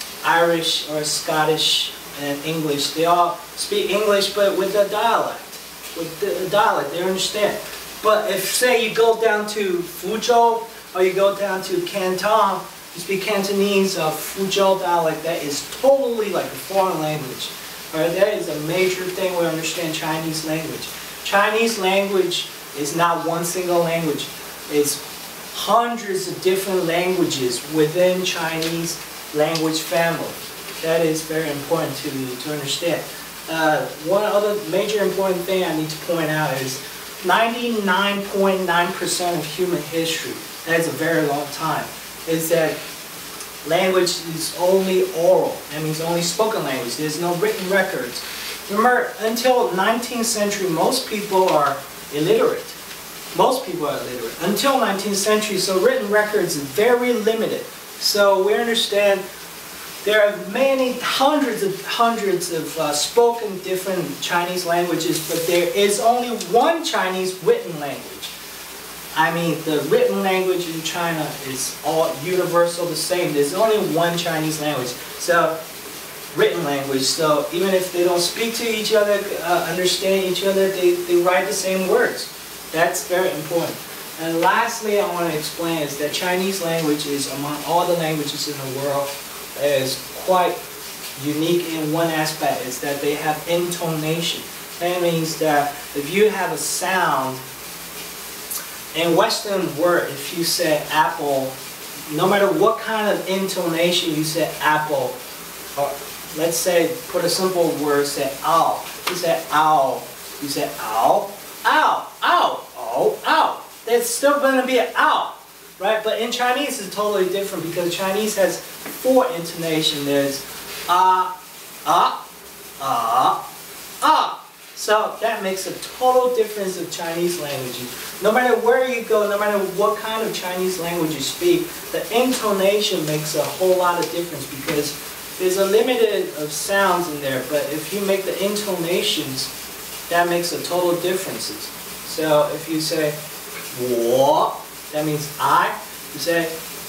Irish or Scottish and English. They all speak English but with a dialect. With the, the dialect, they understand. But if, say, you go down to Fuzhou, or you go down to Canton, speak Cantonese, uh, Fuzhou dialect, that is totally like a foreign language. Right, that is a major thing we understand Chinese language. Chinese language is not one single language. It's hundreds of different languages within Chinese language family. That is very important to, to understand. Uh, one other major important thing I need to point out is 99.9% of human history, that is a very long time, is that language is only oral. That means only spoken language. There's no written records. Remember, until 19th century, most people are illiterate. Most people are illiterate. Until 19th century, so written records are very limited. So we understand there are many, hundreds of hundreds of uh, spoken different Chinese languages, but there is only one Chinese written language. I mean, the written language in China is all universal, the same. There's only one Chinese language. So, written language. So even if they don't speak to each other, uh, understand each other, they, they write the same words. That's very important. And lastly, I want to explain is that Chinese language is among all the languages in the world is quite unique in one aspect is that they have intonation. That means that if you have a sound, in Western word, if you say apple, no matter what kind of intonation you say apple, or let's say, put a simple word, say ow. You say ow. You say ow, ow, ow, ow, ow. There's still going to be an ow right? But in Chinese, it's totally different because Chinese has four intonation. There's ah, ah, ah, ah. So that makes a total difference of Chinese language. No matter where you go, no matter what kind of Chinese language you speak, the intonation makes a whole lot of difference because there's a limited of sounds in there, but if you make the intonations, that makes a total differences. So if you say, 我 that means I. You say,